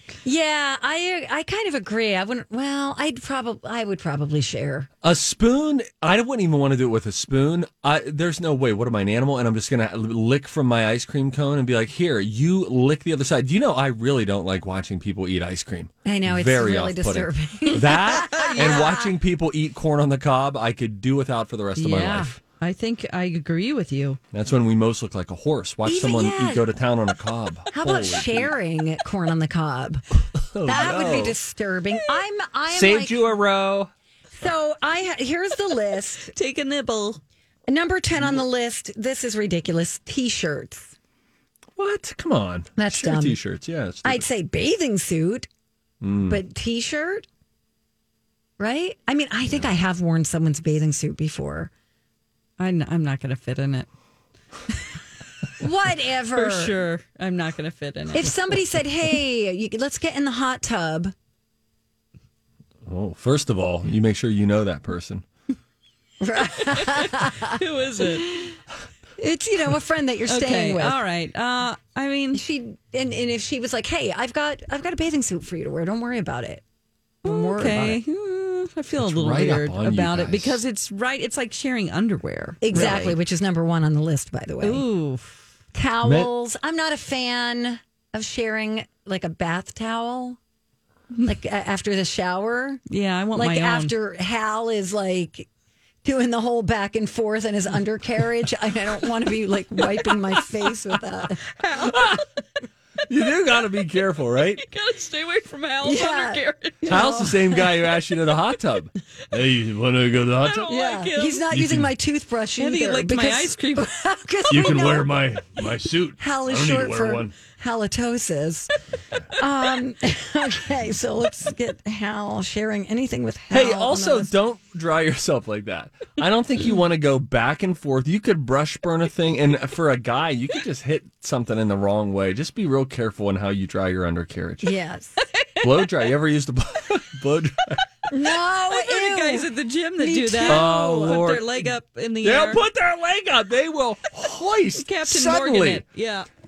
I I kind of agree. I wouldn't. Well, I'd probably I would probably share. A spoon, I wouldn't even want to do it with a spoon. I, there's no way. What am I, an animal? And I'm just going to lick from my ice cream cone and be like, here, you lick the other side. You know, I really don't like watching people eat ice cream. I know, it's Very really off-putting. disturbing. that and watching people eat corn on the cob, I could do without for the rest of my life. I think I agree with you. That's when we most look like a horse. Watch Even- someone yeah. eat, go to town on a cob. How about Holy Oh, sharing corn on the cob? that would be no. disturbing. I'm I'm Saved like, you a row. So I ha- here's the list. Take a nibble. Number ten on the list. This is ridiculous. T-shirts. What? Come on. That's Share dumb. T-shirts. Yeah. it's I'd say bathing suit, but T-shirt. Right? I mean, I think I have worn someone's bathing suit before. I'm, I'm not going to fit in it. Whatever. For sure. I'm not going to fit in it. If somebody said, "Hey, you, let's get in the hot tub," Oh, first of all, you make sure you know that person. Who is it? it's you know a friend that you're Okay. staying with. All right. Uh, I mean, She and, and if she was like, "Hey, I've got I've got a bathing suit for you to wear. Don't worry about it." Don't worry about okay. it. Mm, I feel It's a little right up weird on you about it guys. because it's right. It's like sharing underwear. Exactly, which is number one on the list, by the way. Ooh. Towels. I'm not a fan of sharing like a bath towel, like a- after the shower. Yeah, I want Like my own. after Hal is like doing the whole back and forth in his undercarriage. I don't want to be like wiping my face with that. You do got to be careful, right? Gotta stay away from Al's Yeah. undercarriage. Hal's the same guy who asked you to the hot tub. Hey, you want to go to the hot tub? Yeah, him. he's not You using can- my toothbrush I either. think he licked my because- ice cream. 'cause You we can know wear my my suit. Hal I is don't need to short wear for one. halitosis. um, okay, so let's get Hal sharing anything with Hal. Hey, Oh, on also this. don't dry yourself like that. I don't think you want to go back and forth. You could brush burn a thing, and for a guy, you could just hit something in the wrong way. Just be real careful in how you dry your undercarriage. yes, Blow dry. You ever used a blow, blow dry? no, I've heard of ew. guys oh at the gym that Me do that. too. Oh, Put Lord. their leg up in the They'll air. put their leg up. They will hoist Captain suddenly. Morgan. It. Mm. Yeah.